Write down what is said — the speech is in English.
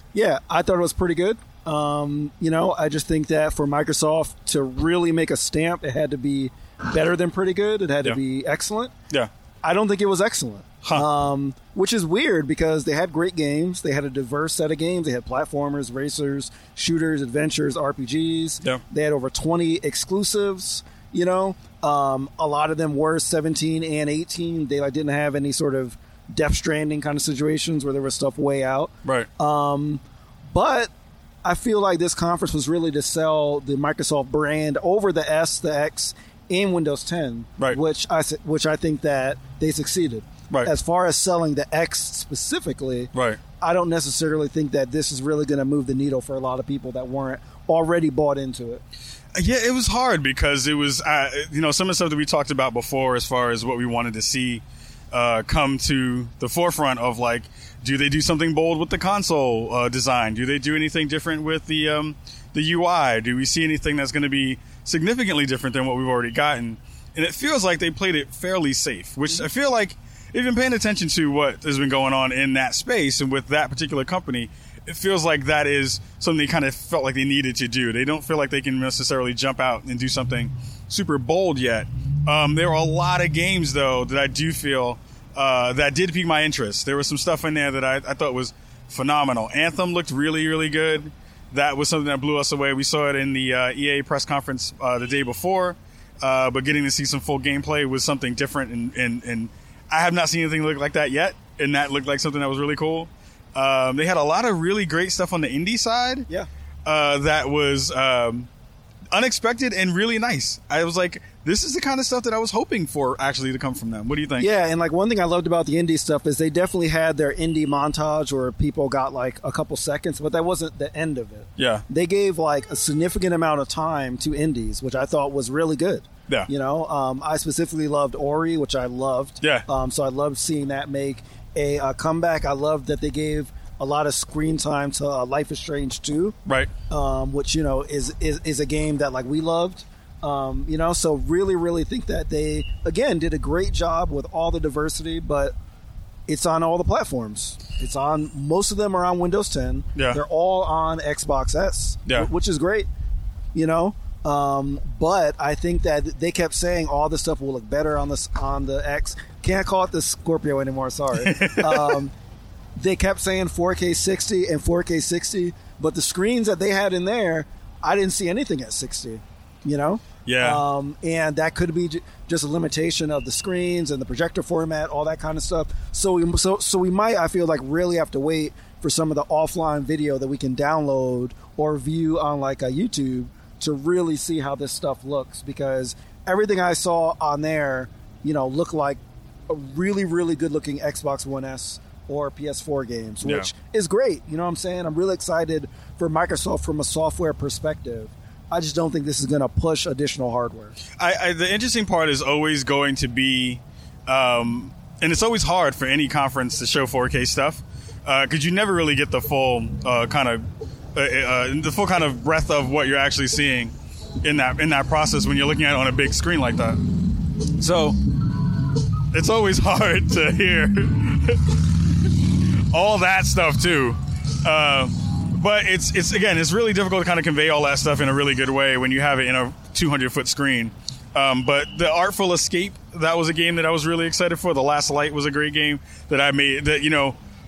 Yeah, I thought it was pretty good. Um, you know, I just think that for Microsoft to really make a stamp, it had to be better than pretty good. It had to Yeah. be excellent. Yeah, I don't think it was excellent. Huh. Um, which is weird because they had great games. They had a diverse set of games. They had platformers, racers, shooters, adventures, RPGs. Yeah. They had over 20 exclusives, you know. Um, a lot of them were 17 and 18. They like, didn't have any sort of Death Stranding kind of situations where there was stuff way out. right. But I feel like this conference was really to sell the Microsoft brand over the S, the X, and Windows 10, Right. Which I s- which I think that they succeeded. Right. As far as selling the X specifically, Right. I don't necessarily think that this is really going to move the needle for a lot of people that weren't already bought into it. Yeah, it was hard because it was, uh, you know, some of the stuff that we talked about before as far as what we wanted to see uh, come to the forefront of like, do they do something bold with the console uh, design? Do they do anything different with the um, the UI? Do we see anything that's going to be significantly different than what we've already gotten? And it feels like they played it fairly safe, which I feel like if you've been paying attention to what has been going on in that space and with that particular company, it feels like that is something they kind of felt like they needed to do. They don't feel like they can necessarily jump out and do something super bold yet. Um, there were a lot of games though that I do feel uh, that did pique my interest. There was some stuff in there that I, I thought was phenomenal. Anthem looked really, really good. That was something that blew us away. We saw it in the uh, EA press conference uh, the day before, uh, but getting to see some full gameplay was something different. And, and, and I have not seen anything look like that yet. And that looked like something that was really cool. Um, they had a lot of really great stuff on the indie side. Yeah. Uh, that was um, unexpected and really nice. I was like, this is the kind of stuff that I was hoping for actually to come from them. What do you think? Yeah, and like one thing I loved about the indie stuff is they definitely had their indie montage where people got like a couple seconds, but that wasn't the end of it. Yeah. They gave like a significant amount of time to indies, which I thought was really good. Yeah. You know, um, I specifically loved Ori, which I loved. Yeah. Um, so I loved seeing that make a, uh comeback. I loved that they gave a lot of screen time to uh, Life is Strange 2 Right. um, which you know is, is is a game that like we loved. Um, you know, so really, really think that they again did a great job with all the diversity, but it's on all the platforms. It's on most of them are on Windows 10. Yeah. they're all on Xbox S. Yeah. wh- which is great. You know, um, but I think that they kept saying all this stuff will look better on this on the X. Can't call it the Scorpio anymore. Sorry. um, they kept saying 4K 60 and 4K 60, but the screens that they had in there, I didn't see anything at 60. You know, Yeah. um, and that could be j- just a limitation of the screens and the projector format, all that kind of stuff. So, we, so, so we might, I feel like, really have to wait for some of the offline video that we can download or view on like a YouTube to really see how this stuff looks because everything I saw on there, you know, looked like a really, really good looking Xbox One S or PS4 games, Yeah. which is great. You know what I'm saying? I'm really excited for Microsoft from a software perspective. I just don't think this is going to push additional hardware. I, I, the interesting part is always going to be, um, and it's always hard for any conference to show 4K stuff because you never really get the full uh, kind of uh, uh, the full kind of breadth of what you're actually seeing in that in that process when you're looking at it on a big screen like that. So it's always hard to hear all that stuff too. Uh, but it's it's again, it's really difficult to kind of convey all that stuff in a really good way when you have it in a 200 foot screen. Um, but the Artful Escape that was a game that I was really excited for. The Last Light was a great game that I made that you know